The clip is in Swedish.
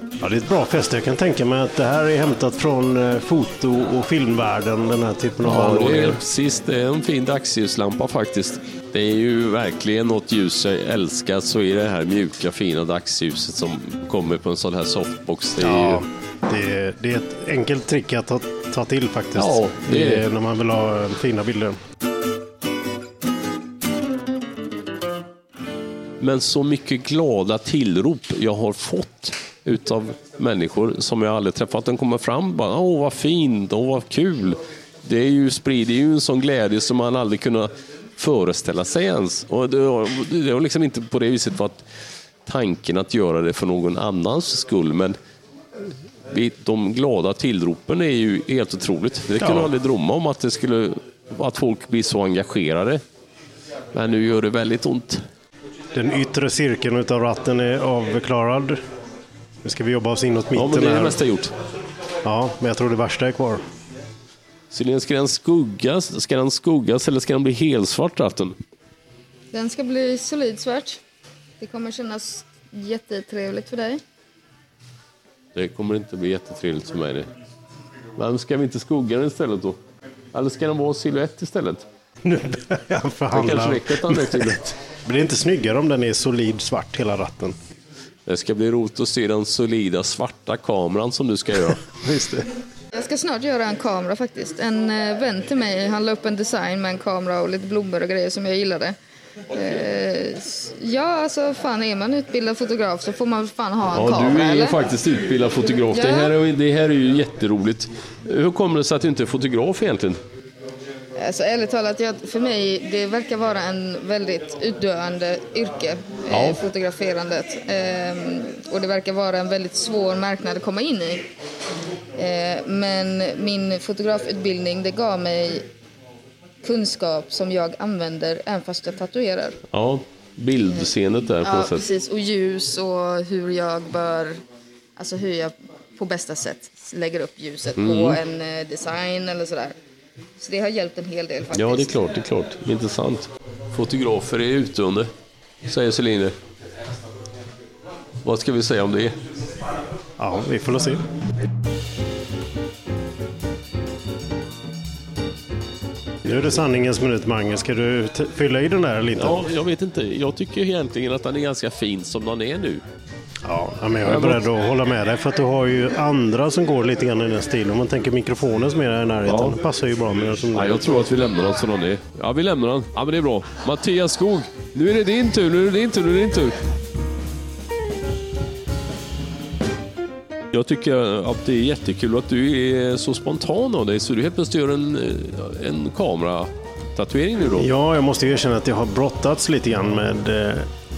Ja, det är ett bra fäste. Jag kan tänka mig att det här är hämtat från eh, foto och filmvärlden, den här typen av Ja, det är anordningar. precis. Det är en fin dagsljuslampa faktiskt. Det är ju verkligen något ljus jag älskar så är det här mjuka fina dagsljuset som kommer på en sån här softbox. Det är Ja, ju... det är, det är ett enkelt trick att ta, ta till faktiskt. Ja, det det är- är när man vill ha eh, fina bilder. Men så mycket glada tillrop jag har fått utav människor som jag aldrig träffat. De kommer fram och bara åh vad fint, åh vad kul. Det är ju, sprider ju en sån glädje som man aldrig kunnat föreställa sig ens. Och det, har- det har liksom inte på det viset varit tanken att göra det för någon annans skull. Men vi- de glada tillropen är ju helt otroligt. Det kunde Ja. jag aldrig drömma om att, det skulle, att folk blir så engagerade. Men nu gör det väldigt ont. Den yttre cirkeln utav ratten är avklarad. Nu ska vi jobba oss inåt mitten Ja, men det är det här. mesta gjort. Ja, men jag tror det värsta är kvar. Cylindern, ska den skuggas? Ska den skuggas eller ska den bli helsvart ratten? Den ska bli solid svart. Det kommer kännas jättetrevligt för dig. Det kommer inte bli jättetrevligt för mig det. Men ska vi inte skugga den istället då? Eller ska den vara silhuett istället? Nu börjar jag Det förhandla. kanske räcker att den är silhuett. Blir det inte snyggare om den är solid svart hela ratten? Det ska bli roligt att se den solida svarta kameran som du ska göra. Visst det. Jag ska snart göra en kamera faktiskt. En eh, vän till mig, han la upp en design med en kamera och lite blommor och grejer som jag gillade. Eh, s- ja, alltså fan är man utbildad fotograf så får man väl fan ha en Ja, kamera du är ju eller? faktiskt utbildad fotograf. Ja. Det, här är, det här är ju jätteroligt. Hur kommer det sig att du inte är fotograf egentligen? Alltså, ärligt talat, jag, för mig det verkar vara en väldigt utdöende yrke, Ja. eh, fotograferandet. Ehm, och det verkar vara en väldigt svår marknad att komma in i. Eh, men min fotografutbildning det gav mig kunskap som jag använder även fast jag tatuerar. Ja, bildscenet där på Ja, något sätt. precis. Och ljus och hur jag bör... Alltså hur jag på bästa sätt lägger upp ljuset på en Mm. eh, design eller sådär. Så det har hjälpt en hel del faktiskt. Ja, det är klart, det är klart. Intressant. Fotografer är utdöende, säger Celine. Vad ska vi säga om det? Ja, vi får väl se. Nu är det sanningens minut Mange. Ska du t- fylla i den där eller inte? Ja, jag vet inte. Jag tycker egentligen att den är ganska fin som den är nu. Ja, men jag är beredd att hålla med dig för att du har ju andra som går lite grann i den stilen. Om man tänker mikrofonen som är där i närheten. Ja. Det passar ju bra med den som Ja, jag tror att vi lämnar den som den är. Ja, vi lämnar den. Ja, men det är bra. Mattias Skog, nu är det din tur, nu är det din tur, nu är det din tur. Jag tycker att det är jättekul att du är så spontan av dig så du helt plötsligt gör en, eh, en kameratatuering nu då. Ja, jag måste ju erkänna att jag har brottats lite grann med eh,